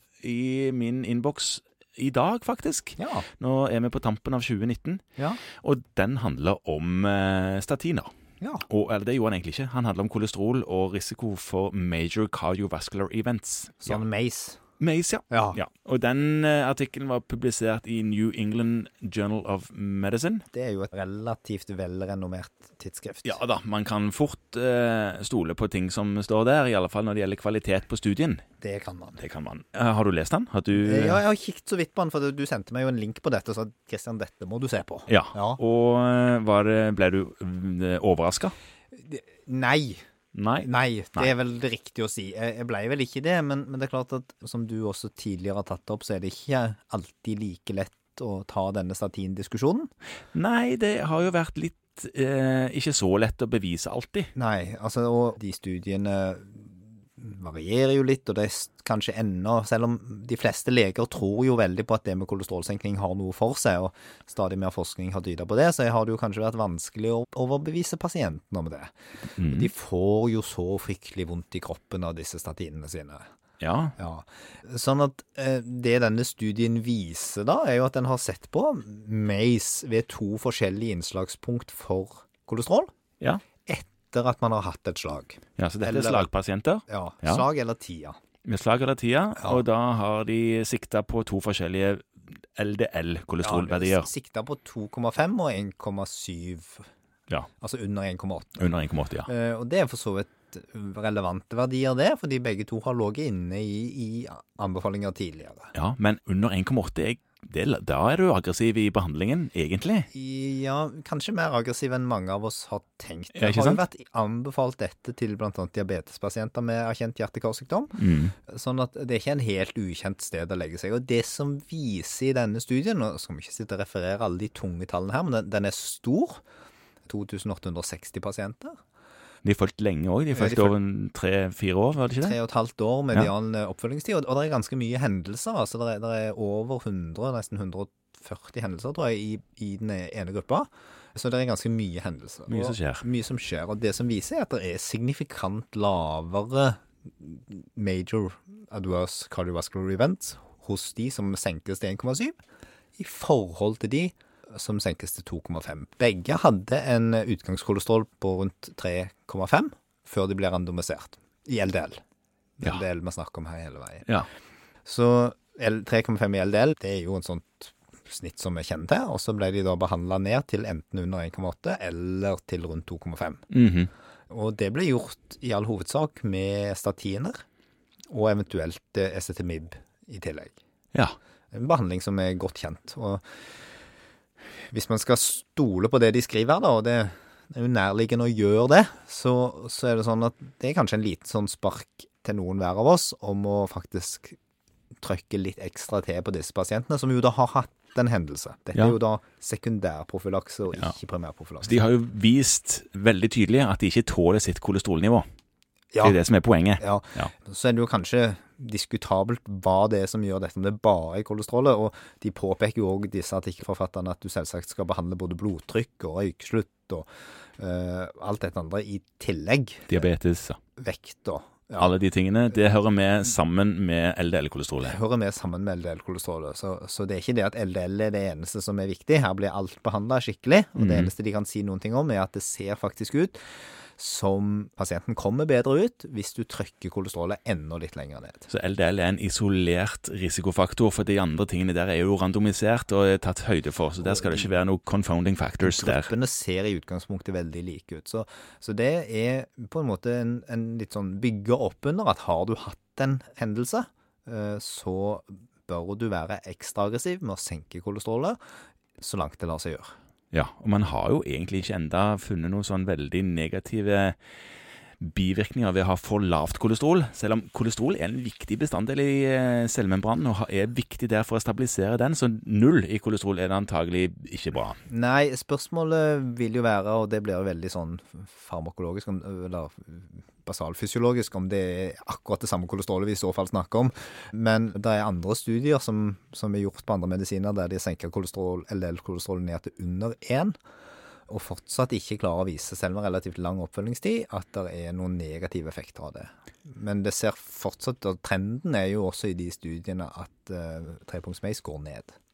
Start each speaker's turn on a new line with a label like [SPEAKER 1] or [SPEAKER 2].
[SPEAKER 1] i min innboks i dag, faktisk.
[SPEAKER 2] Ja.
[SPEAKER 1] Nå er vi på tampen av 2019,
[SPEAKER 2] Ja.
[SPEAKER 1] og den handler om eh, statiner.
[SPEAKER 2] Ja.
[SPEAKER 1] Og, eller det gjorde han egentlig ikke. Han handler om kolesterol og risiko for major cardiovascular events.
[SPEAKER 2] Sånn meis.
[SPEAKER 1] Maze, ja.
[SPEAKER 2] Ja.
[SPEAKER 1] Ja, og den eh, artikkelen var publisert i New England Journal of Medicine.
[SPEAKER 2] Det er jo et relativt velrenommert tidsskrift.
[SPEAKER 1] Ja da, man kan fort eh, stole på ting som står der, i alle fall når det gjelder kvalitet på studien.
[SPEAKER 2] Det kan man.
[SPEAKER 1] Det kan man. Eh, har du lest den? Har du
[SPEAKER 2] Ja, jeg har kikket så vidt på den, for du sendte meg jo en link på dette og sa Kristian, dette må du se på.
[SPEAKER 1] Ja.
[SPEAKER 2] Ja.
[SPEAKER 1] Og eh, var det, ble du mm, overraska?
[SPEAKER 2] Nei.
[SPEAKER 1] Nei.
[SPEAKER 2] Nei, det
[SPEAKER 1] Nei.
[SPEAKER 2] er vel riktig å si. Jeg jeg ble vel ikke det, men, men det er klart at som du også tidligere har tatt opp, så er det ikke alltid like lett å ta denne statindiskusjonen.
[SPEAKER 1] Nei, det har jo vært litt eh, ikke så lett å bevise alltid.
[SPEAKER 2] Nei, altså, og de studiene varierer jo litt, og det er s- kanskje ennå, selv om de fleste leger tror jo veldig på at det med kolesterolsenkning har noe for seg, og stadig mer forskning har tyda på det, så har det jo kanskje vært vanskelig å overbevise pasienten om det. De får jo så fryktelig vondt i kroppen av disse statinene sine.
[SPEAKER 1] Ja.
[SPEAKER 2] Ja. Sånn at eh, det denne studien viser da, er jo at den har sett på mais ved to forskjellige innslagspunkt for kolesterol
[SPEAKER 1] Ja,
[SPEAKER 2] etter at man har hatt et slag.
[SPEAKER 1] ja så dette
[SPEAKER 2] Eller-
[SPEAKER 1] er slagpasienter.
[SPEAKER 2] Ja,
[SPEAKER 1] Ja.
[SPEAKER 2] slag eller tida.
[SPEAKER 1] Med slag eller tida, og da har de sikta på to forskjellige LDL-kolesterolverdier.
[SPEAKER 2] Sikta på 2,5 og 1,7,
[SPEAKER 1] Ja,
[SPEAKER 2] altså under 1,8.
[SPEAKER 1] Under 1,8, ja.
[SPEAKER 2] Eh, Og det er for så vidt relevante verdier det, fordi begge to har ligget inne i, i anbefalinger tidligere.
[SPEAKER 1] ja. Men under 1,8 er det, Da er du aggressiv i behandlingen, egentlig.
[SPEAKER 2] Ja, kanskje mer aggressiv enn mange av oss har tenkt.
[SPEAKER 1] Ja, ikke
[SPEAKER 2] det har jo
[SPEAKER 1] sant?
[SPEAKER 2] vært anbefalt dette til bl.a. diabetespasienter med erkjent hjerte-karsykdom. Sånn at det er ikke en helt ukjent sted å legge seg. Og det som viser i denne studien, nå skal vi ikke sitte og referere alle de tunge tallene her, men den, den er stor. 2860 pasienter.
[SPEAKER 1] De fulgte lenge òg. De fulgte
[SPEAKER 2] føl-
[SPEAKER 1] over en tre-fire år, var det ikke det?
[SPEAKER 2] Tre og et halvt år median eh, oppfølgingstid. Og, og det er ganske mye hendelser. altså Det er, det er over 100, nesten 140 hendelser, tror jeg, i, i den ene gruppa. Så det er ganske mye hendelser.
[SPEAKER 1] Mye som
[SPEAKER 2] Og
[SPEAKER 1] skjer.
[SPEAKER 2] Mye som skjer. Og det som viser, er at det er signifikant lavere major adverse cardiovascular events hos de som senkes til 1,7, i forhold til de som senkes til 2,5. Begge hadde en utgangskolesterol på rundt 3,5 før de ble randomisert i LDL.
[SPEAKER 1] Ja.
[SPEAKER 2] LDL vi snakker om her hele veien.
[SPEAKER 1] Ja.
[SPEAKER 2] Så L- 3,5 i LDL, det er jo en sånt snitt som vi kjenner til, og så ble de da behandla ned til enten under 1,8 eller til rundt 2,5.
[SPEAKER 1] Mhm.
[SPEAKER 2] Og det ble gjort i all hovedsak med statiner, og eventuelt eh, Estetimib i tillegg.
[SPEAKER 1] ja.
[SPEAKER 2] En behandling som er godt kjent. Og hvis man skal stole på det de skriver her, da, og det er jo nærliggende å gjøre det, så, så er det sånn at det er kanskje en liten sånn spark til noen hver av oss om å faktisk trykke litt ekstra til på disse pasientene, som jo da har hatt en hendelse. Dette
[SPEAKER 1] Ja.
[SPEAKER 2] er jo da sekundærprofylakse og
[SPEAKER 1] Ja.
[SPEAKER 2] ikke primærprofylakse.
[SPEAKER 1] Så de har jo vist veldig tydelig at de ikke tåler sitt kolesterolnivå.
[SPEAKER 2] Ja.
[SPEAKER 1] Det er det som er poenget.
[SPEAKER 2] Ja.
[SPEAKER 1] Ja.
[SPEAKER 2] Så er det jo kanskje diskutabelt hva det er som gjør dette, om det bare er kolesterolet. Og de påpeker jo òg disse artikkelforfatterne at du selvsagt skal behandle både blodtrykk og røykslutt og eh, alt dette andre i tillegg.
[SPEAKER 1] Diabetes, ja.
[SPEAKER 2] Vekt og ja,
[SPEAKER 1] alle de tingene. Det hører med sammen med LDL-kolesterolet.
[SPEAKER 2] hører med sammen med LDL-kolesterolet. Så, så det er ikke det at LDL er det eneste som er viktig. Her blir alt behandla skikkelig. Og det eneste de kan si noen ting om, er at det ser faktisk ut som pasienten kommer bedre ut hvis du trykker kolesterolet enda litt lenger ned.
[SPEAKER 1] Så LDL er en isolert risikofaktor, for de andre tingene der er jo randomisert og er tatt høyde for, så der skal det ikke være noe confounding factors der.
[SPEAKER 2] Gruppene ser i utgangspunktet veldig like ut. Så, så det er på en måte en, en litt sånn bygge opp under at har du hatt en hendelse, eh, så bør du være ekstra aggressiv med å senke kolesterolet så langt det lar seg gjøre.
[SPEAKER 1] Ja, og man har jo egentlig ikke enda funnet noen sånn veldig negative bivirkninger ved å ha for lavt kolesterol, selv om kolesterol er en viktig bestanddel i eh, cellemembranen og ha- er viktig der for å stabilisere den, så null i kolesterol er det antagelig ikke bra.
[SPEAKER 2] Nei, spørsmålet vil jo være, og det blir jo veldig sånn farmakologisk, om- eller basalfysiologisk, om det er akkurat det samme kolesterolet vi i så fall snakker om. Men det er andre studier som, som er gjort på andre medisiner der de senker kolesterol, LDL-kolesterolet ned til under 1, og fortsatt ikke klarer å vise, selv med relativt lang oppfølgingstid, at det er noen negative effekter av det. Men det ser fortsatt, og trenden er jo også i de studiene at uh, trepunktsmeis går ned.